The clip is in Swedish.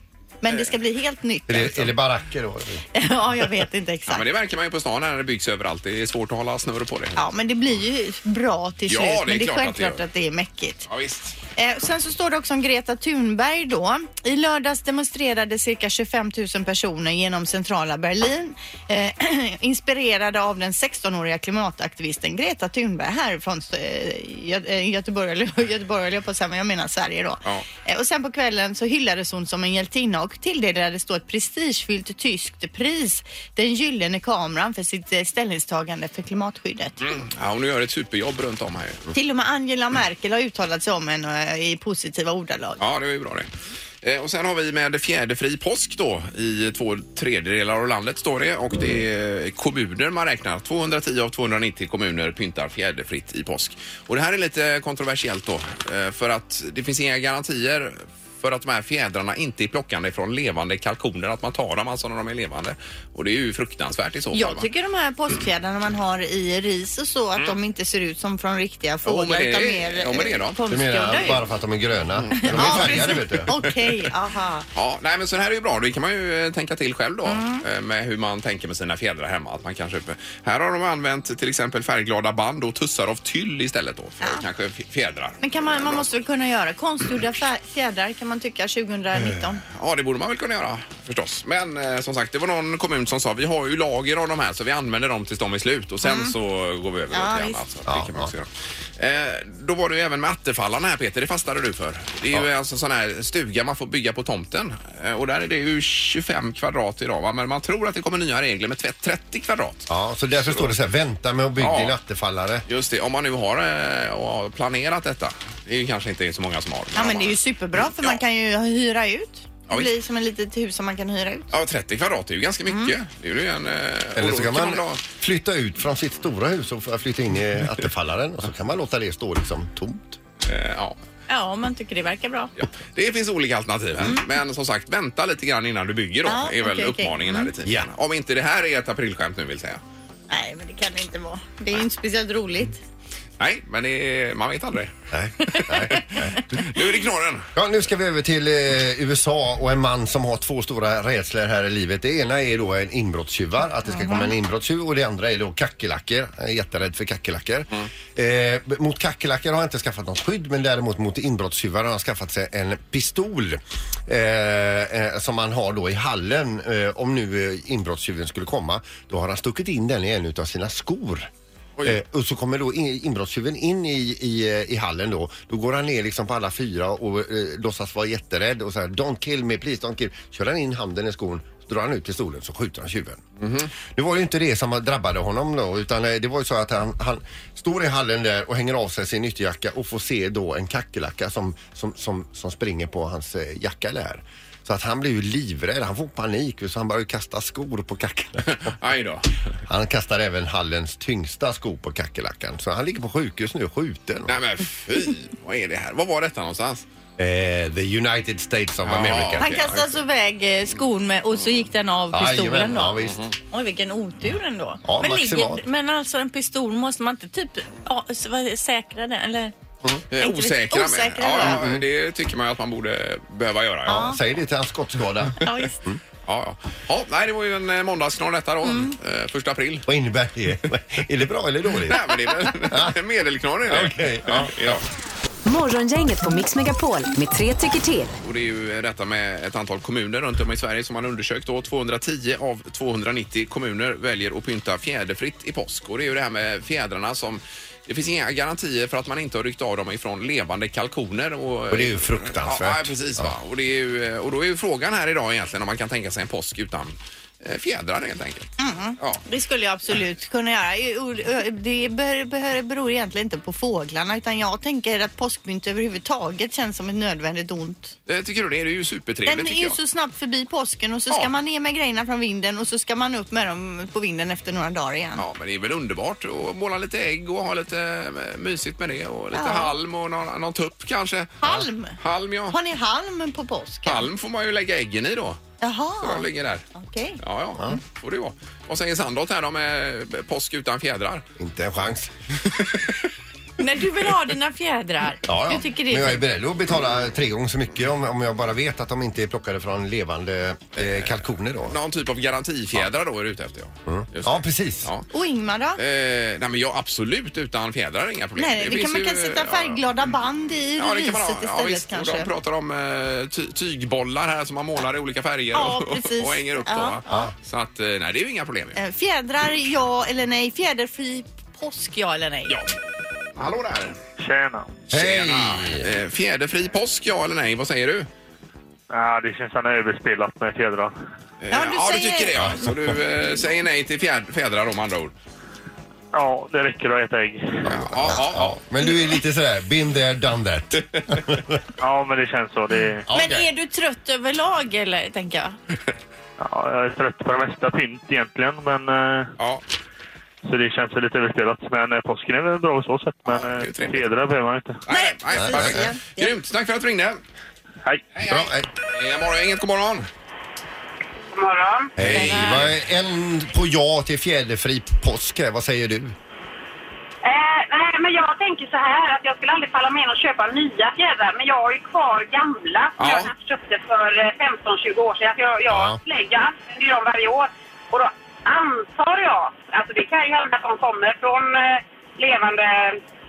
Men det ska bli helt nytt. Är det, alltså. är det baracker då? ja, jag vet inte Ja, exakt. men det märker man ju på stan här när det byggs överallt. Det är svårt att hålla snurr på det. Ja, men det blir ju bra till Ja, slut. det är men det är klart att det självklart gör. att det är mäckigt. Ja, visst. Eh, sen så står det också om Greta Thunberg då. I lördags demonstrerade cirka 25 000 personer genom centrala Berlin eh, inspirerade av den 16-åriga klimataktivisten Greta Thunberg här från eh, Gö- eh, Göteborg, eller Göteborg höll jag på att säga, men jag menar Sverige då. Ja. Eh, och sen på kvällen så hyllades hon som en hjältinna och tilldelades då ett prestigefyllt tyskt pris, den gyllene kameran, för sitt eh, ställningstagande för klimatskyddet. Mm. Ja, och nu gör ett superjobb runt om här ju. Till och med Angela Merkel har uttalat sig om henne eh, i positiva ordalag. Ja, det är ju bra det. Eh, Och sen har vi med fjäderfri påsk då i två tredjedelar av landet står det och det är kommuner man räknar. 210 av 290 kommuner pyntar fjäderfritt i påsk. Och det här är lite kontroversiellt då eh, för att det finns inga garantier för att de här fjädrarna inte är plockande från levande kalkoner, att man tar dem alltså när de är levande. Och det är ju fruktansvärt i så fall. Jag va? tycker de här påskfjädrarna man har i ris och så, att de inte ser ut som från riktiga fåglar Mm. det- utan mer jo, men det är de. eh, Du menar konstgjorda bara ut. för att de är gröna? Men De Ja, är färgade vet precis. du. Okej, aha. Ja, nej men så här är ju bra. Det kan man ju eh, tänka till själv då Mm. eh, med hur man tänker med sina fjädrar hemma. Att man kanske, här har de använt till exempel färgglada band och tussar av tyll istället då för kanske f- fjädrar. Men kan man, man måste väl kunna göra konstgjorda fä- fjädrar kan man tycka 2019. Ja, det borde man väl kunna göra förstås. Men eh, som sagt, det var någon kommun som sa vi har ju lager av de här så vi använder dem tills de är slut och sen så går vi över Mm. Ja, till visst. annat. Så att det kan man också göra. Eh, då var det ju även med attefallarna här Peter, det fastnade du för. Det är ju alltså en sån här stuga man får bygga på tomten eh, och där är det ju 25 kvadrat idag va? men man tror att det kommer nya regler med tvätt 30 kvadrat. Ja, så därför står det så här, vänta med att bygga Ja. din attefallare. Just det, om man nu har eh, och har planerat detta. Det är ju kanske inte så många som har. men Ja om men man- det är ju superbra för Ja. man kan ju hyra ut. Ja, Det visst. blir som ett litet hus som man kan hyra ut. Ja, 30 kvadrat är ju ganska mycket. Mm. Det är ju en... eh, och Eller då så kan man då- flytta ut från sitt stora hus och f- flytta in i attefallaren och så kan man låta det stå liksom tomt. eh, ja. Ja, om man tycker det verkar bra. Ja, det finns olika alternativ här. Men som sagt, vänta lite grann innan du bygger då. Mm. Ja, är väl okej, okej. Mm. uppmaningen här i tidningen. Om inte det här är ett aprilskämt nu vill säga. Nej, men det kan det inte vara. Det är ju inte speciellt roligt. Nej, men det är, man vet aldrig. Nej, nej, nej. Nu är det knorren. Ja, nu ska vi över till eh, USA och en man som har två stora rädslor här i livet. Det ena är då en inbrottstjuvar, att det ska komma en inbrottstjuv och det andra är då kackerlackor. Jag är jätterädd för kackerlackor. Eh, mot kackerlackor har han inte skaffat något skydd men däremot mot inbrottstjuvar har han skaffat sig en pistol eh, eh, som han har då i hallen. Eh, om nu eh, inbrottstjuven skulle komma då har han stuckit in den i en av sina skor. Oj. Eh, och så kommer då in- inbrottstjuven in i, i, eh, i hallen då. Då går han ner liksom på alla fyra och eh, låtsas vara jätterädd och så här don't kill me please, don't kill. Kör han in handen i skon så drar han ut pistolen så skjuter han tjuven. Nu var det ju inte det som drabbade honom då utan eh, det var ju så att han, han står i hallen där och hänger av sig sin ytterjacka och får se då en kackerlacka som, som, som, som springer på hans eh, jacka där. Så att han blir ju livrädd, han får panik så han börjar kasta skor på kackerlackan. Aj då. Han kastar även hallens tyngsta sko på kackerlackan. Så han ligger på sjukhus nu, skjuten. Nej men fy, vad är det här? Vad var detta någonstans? Eh, the United States of Ja. America. Han kastade alltså iväg eh, skon med och så gick den av pistolen Jajamän, ja, då. visst. Mhm. Oj vilken otur ändå. Ja, men, maximalt. men alltså en pistol måste man inte typ ja, s- vad- säkra den eller? Mm. Eh, Inte vet- Osäkra med. osäkra, ja, ja. ja, det tycker man ju att man borde behöva göra. Ja. Mm. Säg det till hans skottskada. Ja, visst. Ja, ja. ja, nej det var ju en eh, måndagsknorr detta då. Mm. Eh, Första april. Vad innebär det? är det bra eller dåligt? Nej men det är väl en medelknorr är det. Okej, ja. ja. Ja. Morgongänget på Mix Megapol med tre tycker till. Och det är ju detta med ett antal kommuner runt om i Sverige som man undersökt då. 210 av 290 kommuner väljer att pynta fjäderfritt i påsk. Och det är ju det här med fjädrarna som det finns inga garantier för att man inte har ryckt av dem ifrån levande kalkoner. Och, Och det är ju fruktansvärt. Ja, ja, precis. Va? Och, det är ju, och då är ju frågan här idag egentligen om man kan tänka sig en påsk utan eh, fjädrar helt enkelt. Ja. Mm. Det skulle jag absolut kunna göra. Jo, o- Det ber- ber- beror egentligen inte på fåglarna utan jag tänker att påskmynt överhuvudtaget känns som ett nödvändigt ont. Eh, Tycker du det? Det är ju supertrevligt Den är tycker ju jag. så snabbt förbi påsken och så Ja. ska man ner med grejerna från vinden och så ska man upp med dem på vinden efter några dagar igen. Ja, men det är väl underbart att måla lite ägg och ha lite eh, mysigt med det och lite Ja. halm och någon, någon tupp kanske. Halm? Halm, ja. Har ni halm på påsken? Halm får man ju lägga äggen i då. Så Jaha, de ligger där. okej. Ja, ja, får det vara. Vad säger Sandholt här då med eh, påsk utan fjädrar? Inte en chans. När du vill ha dina fjädrar. Ja, ja. Du tycker det Men är... jag är beredd att betala tre gånger så mycket om, om jag bara vet att de inte är plockade från levande eh, kalkoner då. Någon typ av garantifjädrar då är du ute efter ja. Just Mm. Ja, det. precis. Ja. Och Ingmar då? Eh, nej men jag absolut utan fjädrar inga problem. Nej, det finns kan man ju, kan ja, sätta ja. färgglada band i Ja, det kan riset man ha. istället Ja, visst. Och kanske. De pratar om eh, ty tygbollar här som man målar i olika färger Ja, och, precis. och hänger upp Ja, då. va? Så att, eh, nej det är ju inga problem. ju. Eh, Fjädrar ja eller nej? Fjäderfri påsk ja eller nej? Ja. Hallå där! Tjena. Hej! Eh, Fjäderfri påsk, ja eller nej? Vad säger du? Eh, Ja, det känns som överspelat med fjädrar. Eh, Ja, du du säger- tycker det ja. Så du eh, säger nej till fjär- fjädrar om andra ord? Ja, det räcker att äta ägg. Ja, ja, ja. Men du är lite sådär, been there, done that. Ja, men det känns så. Mm. Det, Men är du trött överlag eller tänker jag? ja, jag är trött på det mesta pynt egentligen, men, eh, ja. så det känns väl lite överspelat. Men eh, påsken är väl bra på så sätt, men Ja, det är ju eh, trevligt. fjädrar behöver man inte. Nej, nej, Nej, perfekt. nej, nej. Grymt, tack för att du ringde. Hej! Bra, hej. Eh, Morgongänget, god morgon. God morgon. Hej! Vad är En på ja till fjäderfri påsk här. Vad säger du? Eh, nej, men jag tänker så här att jag skulle aldrig falla med in och köpa nya fjädrar, men jag har ju kvar gamla som Ja. jag kanske köpte för eh, 15-20 år sedan. Att jag jag Ja. lägger använder ju dem varje år. Och då antar jag, alltså det kan ju hända att de kommer från eh, levande